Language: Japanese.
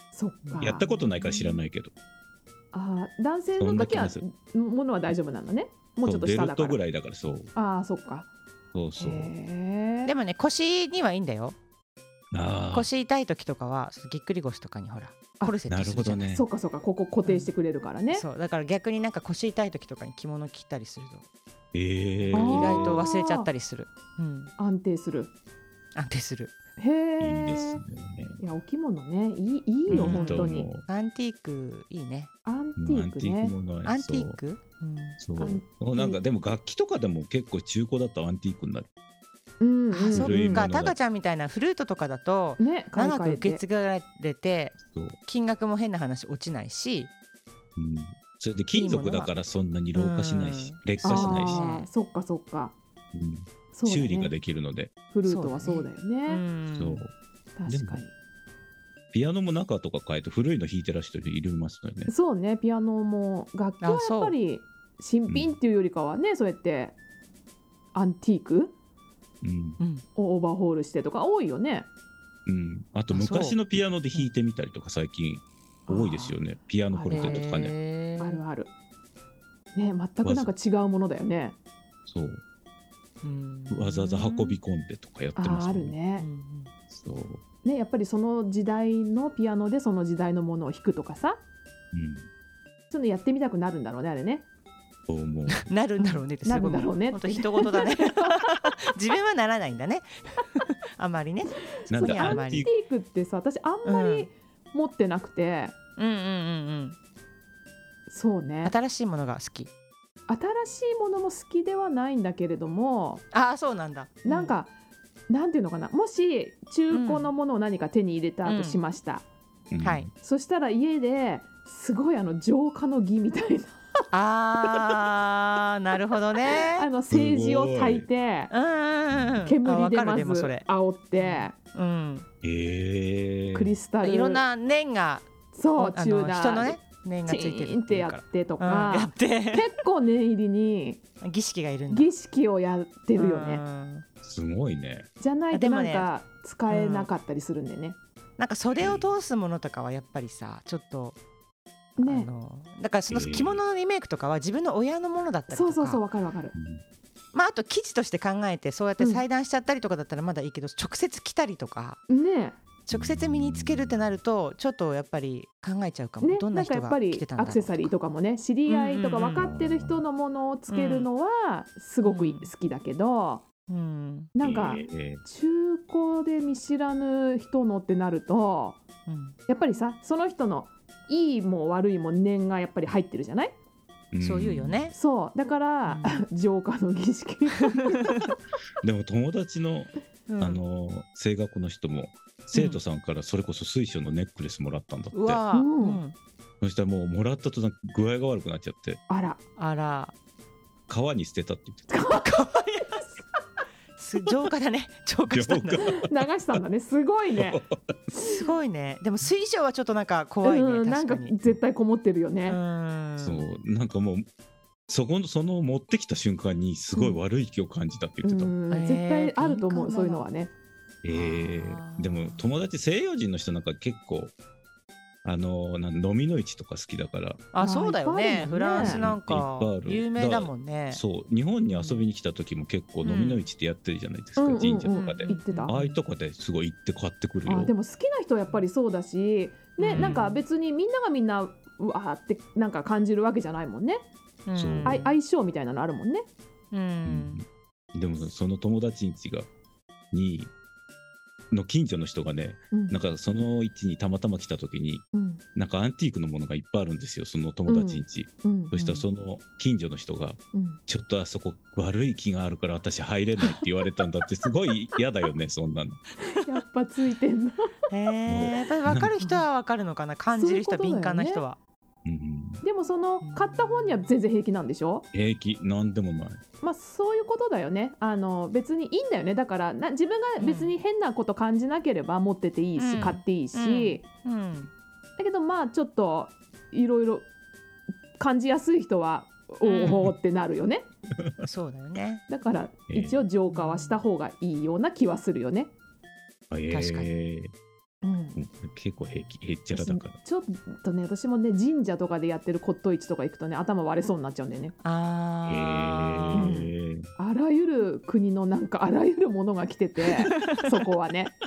そっかやったことないから知らないけどあー男性の時はそんなものは大丈夫なんだねもうちょっとそう下ベだルトかぐららいだからそうああそっかそうそうへでえもね腰にはいいんだよああ腰痛い時とかはそのぎっくり腰とかにほらあコルセッなトるすほるじどゃないねそっかそっかここ固定してくれるからね、そうだから逆になんか腰痛い時とかに着物着たりするとええあー意外と忘れちゃったりする、うん、安定する安定するへえいいですねいやお着物ねいいいいよ、うん本当いいにと思うアンティークいいねアンティークねものはアンティークうんそうアンティーそうなんかでも楽器とかでも結構中古だとアンティークになるうん、あそ古いっものかだタカちゃんみたいなフルートとかだとね買い長く替え受てけ継がれてそう、金額も変な話落ちないしうん、それで金属だからそんなに老化しないしうん劣あ化ーしないし、あーそっかそっかうんそうだね修理ができるのでフルートはそうだよねうんそう確かピアノも中とか変えて古いの弾いてらっしゃる人いるますのよねにそうねピアノも楽器はやあそうっぱり新品っていうよりかはねそうやってアンティークうんうんをオーバーホールしてとか多いよねうん、あとあそう昔のピアノで弾いてみたりとか最近多いですよねピアノコルテットとかねへーあるあるね全くなんか違うものだよねそううんわざわざ運び込んでとかやってあますーあるうんうねんそう、うん、ねやっぱりその時代のピアノでその時代のものを弾くとかさそういうのやってみたくなるんだろうねあれねそう思うなるんだろうねってすごいなるんだろうね本当人事だね 自分はならないんだね あまりねなんいでやアアンンテティーィーククってさ私あんまり持ってなくて、うんうんうんうんそうね新しいものが好きしいものも好きではないんだけれどもああそうなんだなん、か、なんていうのかなもし中古のものを何か手に入れたとしました、うんはい。そしたら家ですごいあの浄化の儀みたいなああなるほど あねの政治を焚いてうんうんうんうんあ煙わでかるまずでもそれ煽ってうんええクリスタルいろんな念がそうあチュのーダー人のね念がつチいてーるンってやってとうんやかっ、て結構念入りに儀式がいるんだ儀式をやってるようねんすごいね。じゃないでともなんねか使えなかったりするんでね。なんか袖を通すものとかはやっぱりさちょっとあねのだからそのえー着物のリメイクとかは自分の親のものだったりとそかうそうそうわかるわかる。まああと生地として考えてそうやって裁断しちゃったりとかだったらまだいいけど、直接着たりとかね直接身につけるってなるとちょっとやっぱり考えちゃうかも、ねどんななん人かやっがぱ着てりたんだアクセサリーとかもね知り合いとかうんうんうん分かってる人のものをつけるのはすごくいうん好きだけどうんなんかええ中古で見知らぬ人のってなるとうんやっぱりさその人のいいも悪いも念がやっぱり入ってるじゃないんそういうよ。ね、そうだから、浄化の儀 式でも友達の、うんあの声楽の人も生徒さんからそれこそ水晶のネックレスもらったんだって、うわー、うんうんそしたらもうもらったと具合が悪くなっちゃってあらあら川に捨てたって言って たかわいいす浄化だね浄化したんだね流したんだねすごいねすごいねでも水晶はちょっとなんか怖いね、うんな確んかかに絶対こもってるよね、うんそうなんかもうそこのその持ってきた瞬間にすごい悪い気を感じたって言ってた、うんえー絶対あると思う、敏感だなそういうのはね。えーでも友達西洋人の人なんか結構あのなん飲みの市とか好きだから、あそうだよねいっぱいあるもんねフランスなんかいっぱいある有名だもんねそう日本に遊びに来た時も結構飲みの市ってやってるじゃないですか、うんうん神社とかで、うん言ってた。うんああいうとこですごい行って買ってくるよあでも好きな人はやっぱりそうだし、ね、うんなんか別にみんながみんなうわーってなんか感じるわけじゃないもんね。んそうあい相性みたいなのあるもんね。ううんんでもその友達ん家がにの近所の人がねうんなんかその家にたまたま来た時にうんなんかアンティークのものがいっぱいあるんですよその友達ん家、うんそしたらその近所の人がうん 「ちょっとあそこ悪い気があるから私入れない」って言われたんだってすごい嫌だよねそんなの。やっぱついてんなえー、やっぱり分かる人は分かるのかな感じる人そういう敏ことだよ感ねな人はうんうん、でもその買った本には全然平気なんでしょ平気なんでもない。まあそういうことだよねあの別にいいんだよねだからな自分が別に変なこと感じなければ持ってていいし、うん買っていいし、うんだけどまあちょっといろいろ感じやすい人はうんおおってなるよね、そうだよねだからええ一応浄化はした方がいいような気はするよね、確確かうん、結構平気へっちゃらだから。ちょっとね私もね神社とかでやってる骨董市とか行くとね頭割れそうになっちゃうんだよねあへーーあらゆる国のなんかあらゆるものが来てて そこはね